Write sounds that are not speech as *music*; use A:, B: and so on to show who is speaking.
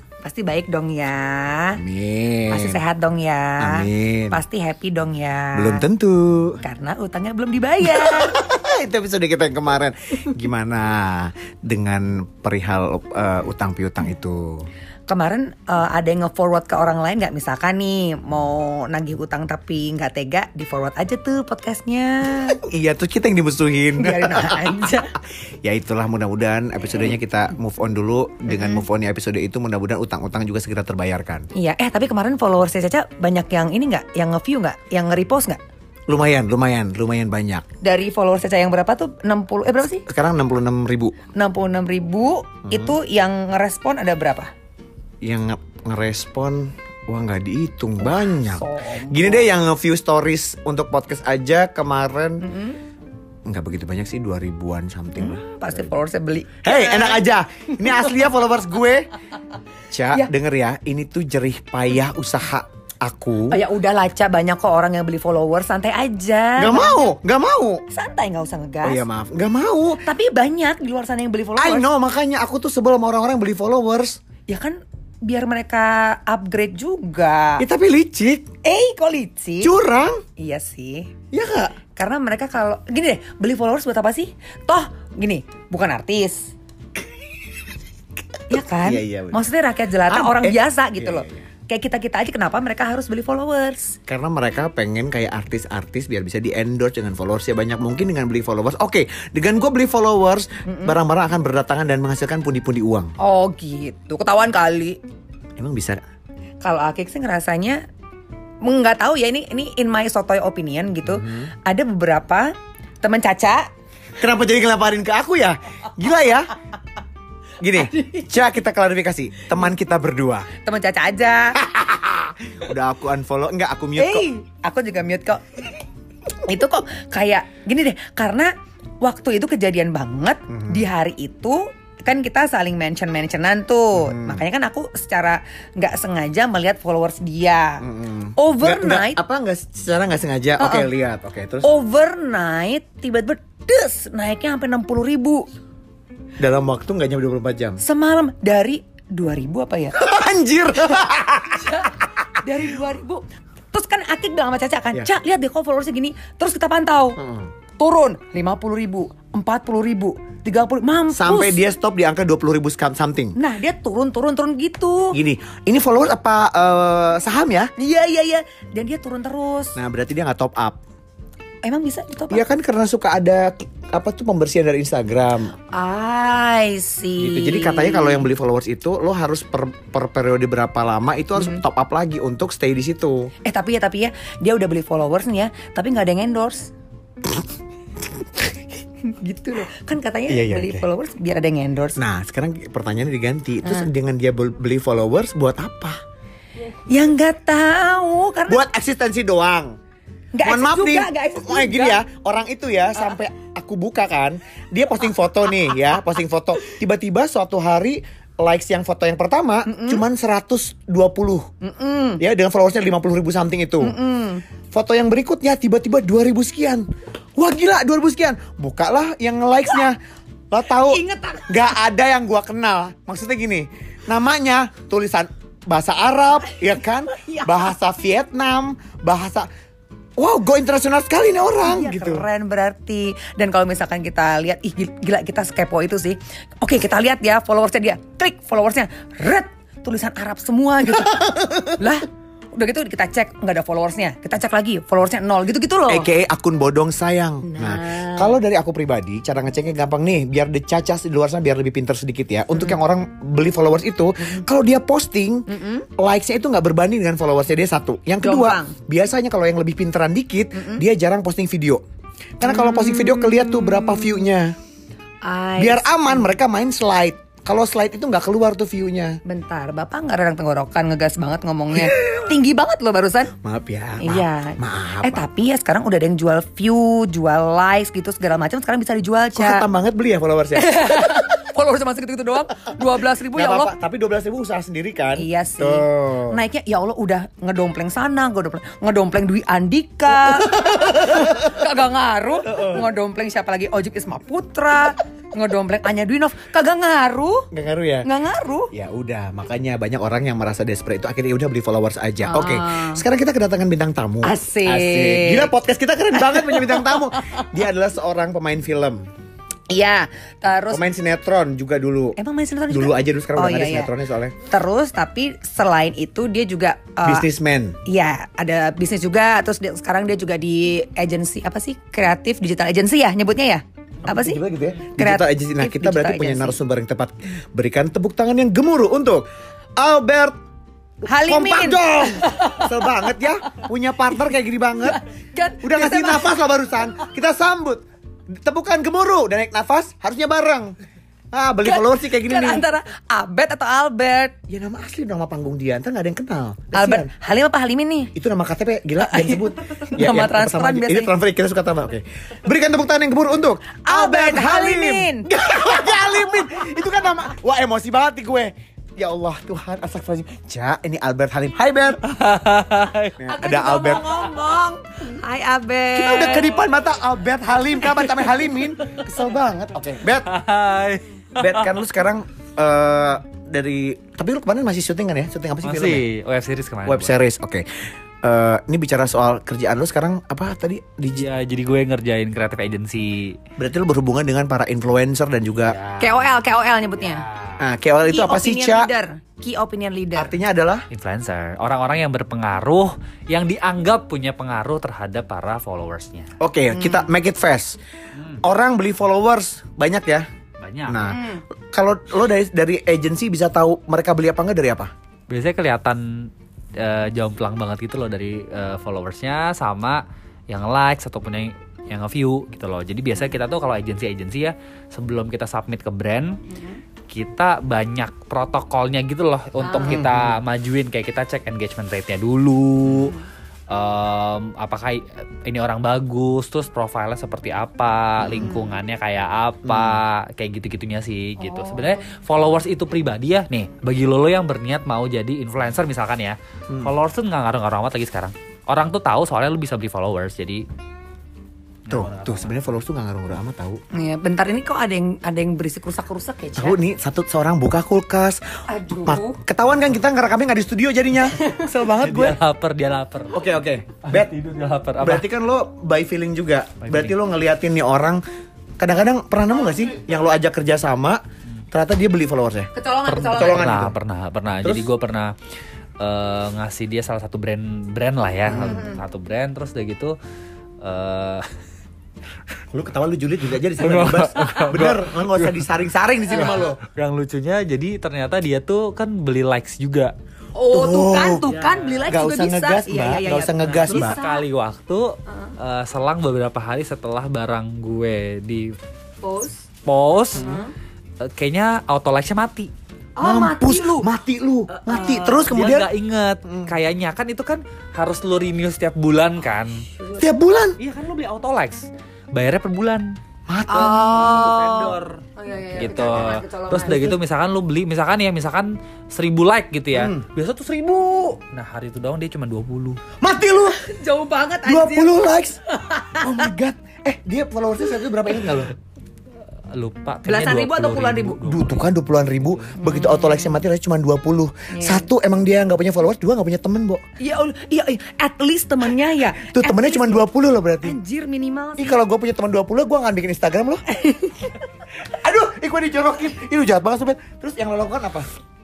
A: Pasti baik dong ya.
B: Amin.
A: Pasti sehat dong ya.
B: Amin.
A: Pasti happy dong ya.
B: Belum tentu.
A: Karena utangnya belum
B: *laughs*
A: dibayar.
B: Ah, Itu episode kita yang kemarin. *laughs* Gimana dengan perihal eh, utang piutang itu?
A: Kemarin eh, ada yang nge-forward ke orang lain nggak? Misalkan nih mau nagih utang tapi nggak tega, di-forward aja tuh
B: *laughs*
A: podcastnya.
B: Iya, terus kita yang dimusuhin.
A: Biarin aja.
B: Iya. ya itulah mudah-mudahan episodenya kita move on dulu dengan move onnya episode itu mudah-mudahan utang-utang juga segera terbayarkan.
A: Iya, eh tapi kemarin followersnya Caca banyak yang ini nggak? Yang nge-view nggak? Yang nge-repost nggak?
B: Lumayan, lumayan, lumayan banyak.
A: Dari followers Caca yang berapa tuh? 60, eh berapa sih?
B: Sekarang 66 ribu
A: 66 ribu
B: Hmm.
A: itu yang ngerespon ada berapa?
B: yang nge- ngerespon wah nggak dihitung banyak.
A: sombong.
B: Gini deh yang view stories untuk podcast aja kemarin
A: Mm-hmm.
B: nggak begitu banyak sih 2000-an something lah.
A: Pasti followersnya beli.
B: Hey, enak aja. Ini asli ya followers gue. Cak,
A: Ya.
B: denger ya, ini tuh jerih payah usaha aku.
A: Oh, ya udah laca banyak kok orang yang beli followers santai aja.
B: Gak mau, gak mau.
A: Santai nggak usah ngegas.
B: Oh iya maaf, gak mau.
A: Tapi banyak di luar sana yang beli
B: I
A: followers.
B: know makanya aku tuh sebel sama orang-orang yang beli followers.
A: Ya kan biar mereka upgrade juga.
B: Ya tapi licik,
A: Eh, kok licik?
B: curang,
A: Iya sih.
B: ya kak?
A: Karena mereka kalau gini deh, beli followers buat apa sih? Toh gini, bukan
B: *laughs*
A: artis. Iya kan?
B: Iya, iya, bener.
A: Maksudnya rakyat jelata
B: Ah,
A: orang
B: eh,
A: biasa gitu
B: iya,
A: loh.
B: iya,
A: Kayak kita-kita aja kenapa mereka harus beli followers?
B: Karena mereka pengen kayak artis-artis biar bisa di-endorse dengan followers ya banyak mungkin dengan beli followers. Oke, dengan gue beli followers, barang-barang akan berdatangan dan menghasilkan pundi-pundi uang.
A: Oh gitu, ketahuan kali.
B: Emang bisa?
A: Kalau Akik sih ngerasanya nggak tahu ya ini ini in my sotoy opinion gitu.
B: Mm-hmm.
A: Ada beberapa teman Caca
B: Kenapa jadi ngelaparin ke aku ya? Gila ya? Gini, Ca kita klarifikasi Teman kita berdua
A: teman Caca aja.
B: Udah aku unfollow, enggak aku *laughs* mute kok
A: hey, aku juga mute kok. itu kok kayak gini deh, karena waktu itu kejadian banget
B: Mm-hmm.
A: di hari itu kan kita saling mention mentionan tuh,
B: Mm-hmm.
A: makanya kan aku secara nggak sengaja melihat followers dia.
B: Mm-hmm. Nggak- nggak-
A: Overnight, Uh-uh. Oh.
B: Apa Hmm. enggak secara enggak sengaja Oke lihat, oke terus
A: overnight tiba-tiba des naiknya sampai 60.000 ribu
B: Dalam waktu enggak nyampe
A: *laughs*
B: 24 jam
A: semalam dari 2000 apa ya?
B: *laughs* Anjir
A: dari 2000 terus kan Akik bilang sama Caca kan
B: Iya. Hmm.
A: Cak lihat deh kok followersnya gini terus kita pantau turun 50.000 ribu 40 ribu 30 mampus
B: Sampai dia stop di angka 20 ribu something
A: nah dia turun turun turun gitu
B: Gini, ini followers apa eh, saham ya?
A: iya iya iya dan dia turun terus
B: Nah berarti dia nggak top up
A: emang bisa gitu apa?
B: Iya kan karena suka ada apa tuh pembersihan dari Instagram
A: I see
B: gitu. Jadi katanya kalau yang beli followers itu lo harus per, per periode berapa lama itu harus top up lagi untuk stay di situ.
A: eh tapi ya tapi ya dia udah beli followers nih ya tapi nggak ada yang endorse
B: *laughs*
A: gitu loh kan katanya
B: Iya, iya,
A: beli
B: oke.
A: followers biar ada yang endorse
B: Nah sekarang pertanyaannya diganti. Terus dengan dia bel- beli followers buat apa?
A: yang Ya nggak tahu karena
B: Buat eksistensi doang.
A: Nggak
B: Mohon
A: eksis
B: maaf
A: juga,
B: nih,
A: nggak eksis
B: Wah, gini
A: juga.
B: ya, orang itu ya sampai aku buka kan, dia posting foto nih ya, posting foto. Tiba-tiba suatu hari likes yang foto yang pertama cuman 120. Ya dengan followersnya 50 ribu something itu. Foto yang berikutnya tiba-tiba 2000 sekian. Wah gila 2000 sekian. Bukalah yang likesnya. Lo tahu
A: Ingat aku.
B: nggak ada yang gua kenal. Maksudnya gini, namanya tulisan bahasa Arab, ya kan?
A: *laughs* Iya.
B: Bahasa Vietnam, bahasa Wow, go internasional sekali nih orang
A: Iya,
B: gitu.
A: keren berarti. Dan kalau misalkan kita lihat, ih gil- gila kita skepo itu sih. Oke kita lihat ya followersnya dia, klik followersnya, red tulisan Arab semua
B: *laughs*
A: gitu. lah, udah gitu kita cek nggak ada followersnya, kita cek lagi followersnya nol gitu-gitu loh.
B: AKA akun bodong sayang. Nah,
A: Nah.
B: kalau dari aku pribadi, cara ngeceknya gampang nih, biar decacas di luar sana biar lebih pinter sedikit ya. Untuk yang orang beli followers itu, kalau dia posting, likes-nya itu nggak berbanding dengan followersnya dia satu. Yang kedua,
A: Jomplang.
B: biasanya kalau yang lebih pinteran dikit, dia jarang posting video. Karena kalau posting
A: Mm.
B: video keliat tuh berapa view-nya.
A: Ay,
B: Biar aman mereka main slide. Kalau slide itu nggak keluar tuh view-nya.
A: Bentar, bapak nggak radang tenggorokan ngegas banget ngomongnya. Tinggi banget loh barusan.
B: Maaf ya. Maaf.
A: Iya.
B: Maaf.
A: Eh tapi ya sekarang udah ada yang jual view, jual likes gitu segala macam. Sekarang bisa dijual
B: Kok
A: cak.
B: ketam banget beli ya
A: *laughs*
B: followersnya?
A: Followers masih gitu-gitu doang. 12.000 ribu ya
B: Nggak
A: Allah.
B: apa-apa, tapi 12 ribu usaha sendiri kan?
A: Iya sih.
B: Tuh.
A: Naiknya ya Allah udah ngedompleng sana, ngedompleng, ngedompleng Dwi *laughs* Andika. Kagak ngaruh. Ngedompleng siapa lagi? Ojek Isma Putra. ngedompleng Anya Dwinov kagak ngaruh
B: Gak ngaruh ya?
A: nggak ngaruh
B: Ya udah, makanya banyak orang yang merasa desperate itu akhirnya ya udah beli followers aja.
A: Ah.
B: Oke, sekarang kita kedatangan bintang tamu.
A: Asik.
B: Gila podcast kita keren banget punya bintang *laughs* tamu. Dia adalah seorang pemain film,
A: iya terus
B: pemain sinetron juga dulu.
A: emang main sinetron juga?
B: Dulu aja dulu sekarang
A: Oh,
B: udah nggak
A: iya,
B: ada
A: iya.
B: sinetronnya soalnya.
A: terus tapi selain itu dia juga eh,
B: Businessman.
A: Iya, ada bisnis juga. Terus dia- sekarang dia juga di agency apa sih? Kreatif digital agency ya nyebutnya ya? Apa sih?
B: Digital gitu ya. Digital
A: Kreatif
B: agency. Nah, kita
A: digital
B: berarti punya
A: agency.
B: narasumber yang tepat. Berikan tepuk tangan yang gemuruh untuk Albert
A: Halimin.
B: Kompak dong. Kesel banget ya punya partner kayak gini banget.
A: Kan,
B: Udah ngasih
A: biasa
B: nafas loh barusan. Kita sambut. Tepukan gemuruh dan naik nafas harusnya bareng. Ah, beli followers sih kayak gini
A: Kan
B: nih.
A: antara Abed atau Albert?
B: Ya nama asli dong, nama panggung dia, ntar gak ada yang kenal. Kasian.
A: Albert Halim apa Halimin
B: *laughs*
A: nih?
B: Itu nama KTP, gila yang
A: *laughs*
B: sebut.
A: Ah, iya. Nama
B: yang
A: transferan
B: pertama aja.
A: biasanya.
B: Ini transfer kita suka tambah, oke. Berikan tepuk tangan yang gemuruh untuk
A: Albert Halimin.
B: *laughs* Albert Halimin. Itu kan nama. Wah, emosi banget nih gue. Ya Allah, Tuhan, astagfirullahaladzim. Ja, ini Albert Halim. Hai, Bert. Nah,
A: Aku
B: ada
A: juga
B: Albert.
A: mau ngomong. Hai Abed.
B: Kita udah kedipan mata Albert Halim, kenapa namanya Halimin? Kesel banget. Oke, Bet.
C: Hai.
B: Bet kan lu sekarang eh, dari tapi lu kemarin masih syuting kan ya? Syuting apa sih filmnya?
C: Masih web series kemarin.
B: Web series. Oke. Eh, ini bicara soal kerjaan lu sekarang apa tadi? Digi-
C: Ya, jadi gue ngerjain creative agency.
B: Berarti lu berhubungan dengan para influencer dan juga
A: KOL, KOL nyebutnya.
B: Nah, KOL
A: Key
B: itu apa
A: Iya,
B: sih,
A: opinion
B: Ca?
A: Leader. Key opinion leader.
B: Artinya adalah
C: Influencer, orang-orang yang berpengaruh, yang dianggap punya pengaruh terhadap para followersnya.
B: Oke,
A: Hmm.
B: kita make it fast. Orang beli followers banyak ya.
C: Banyak.
B: Hmm. Nah,
A: Hmm.
B: kalau lo dari dari agensi bisa tahu mereka beli apa enggak dari apa?
C: Biasanya kelihatan eh, jomplang banget gitu loh dari eh, followersnya sama yang likes ataupun yang yang nge-view gitu loh. Jadi biasanya kita tuh kalau agensi-agensi ya sebelum kita submit ke brand kita banyak protokolnya gitu loh
B: Ah.
C: untuk kita
B: Mm-hmm.
C: majuin kayak kita cek engagement rate-nya dulu.
B: Mm-hmm.
C: em, apakah i- ini orang bagus, terus profilnya seperti
B: Mm-hmm.
C: apa, lingkungannya kayak apa, kayak gitu-gitunya sih
B: Oh.
C: gitu. Sebenarnya followers itu pribadi ya nih. Bagi lo, lo yang berniat mau jadi influencer misalkan ya,
B: Mm.
C: followers tuh nggak ngaruh-ngaruh amat lagi sekarang. Orang tuh tahu soalnya lo bisa beli followers, jadi
B: Tuh, tuh sebenarnya followers tuh nggak ngaruh-ngaruh amat tahu.
A: Iya, bentar ini kok ada yang ada yang berisik rusak-rusak ya, Ca?
B: Tahu nih satu seorang buka kulkas.
A: Aduh.
B: Mak- ketahuan kan kita ngerekamnya nggak di studio jadinya. Kesel banget gue.
C: *laughs* dia lapar, dia lapar.
B: *laughs* Oke oke. Bet.
C: tidur *laughs* dia lapar. Apa?
B: Berarti kan lo by feeling juga. Berarti lo ngeliatin nih orang. Kadang-kadang pernah nemu gak sih yang lo ajak kerja sama, ternyata dia beli followersnya.
A: Kecolongan, kecolongan.
B: kecolongan.
C: Nah, pernah,
B: gitu?
C: pernah, pernah.
B: Terus?
C: Jadi gue pernah eh, ngasih dia salah satu brand brand lah ya, satu brand. Terus udah gitu. eh
B: Lu ketawa lu julid juga aja di sini bebas. Bener, lo nggak usah disaring-saring di sini sama lo.
C: yang lucunya jadi ternyata dia tuh kan beli likes juga.
A: Oh, tuh kan, tuh
B: Tuh.
A: kan beli lagi
B: Nggak
A: juga
B: usah
A: bisa. iya,
B: ngegas, Mbak. Nggak usah ngegas,
A: Bisa.
B: Mbak.
C: Sekali waktu eh, selang beberapa hari setelah barang gue di
A: Post.
C: post, eh, kayaknya auto likes-nya mati.
A: Oh, mati lu.
B: mati lu, mati.
C: Eh,
B: Terus
C: dia
B: kemudian
C: nggak inget, kayaknya kan itu kan harus lu renew setiap bulan kan.
B: tiap bulan
C: Iya kan lu beli auto likes, bayarnya per bulan.
B: mati.
C: Ah.
A: Oh.
C: vendor
A: iya,
C: gitu terus udah gitu misalkan lu beli misalkan ya misalkan 1000 like gitu ya biasa tuh 1000 nah hari itu doang dia cuma 20
B: Mati lu.
A: jauh banget
B: 20 likes. Oh my god. Eh, dia followersnya saat itu berapa inget nggak lo?
C: lupa
A: Belasan ribu atau puluhan ribu?
B: Duh, tuh kan 20-an ribu, begitu auto likes mati likes cuma 20. Satu emang dia nggak punya followers, dua nggak punya temen, Bo.
A: Iya, Allah, iya, iya. at least temennya ya.
B: Tuh
A: At
B: temennya
A: least-
B: cuma 20 loh berarti.
A: anjir minimal.
B: Ih kalau gue punya teman 20 gue akan bikin Instagram lo Aduh, ih gue dijorokin Ih lu jahat banget sobat Terus yang lo lakukan apa?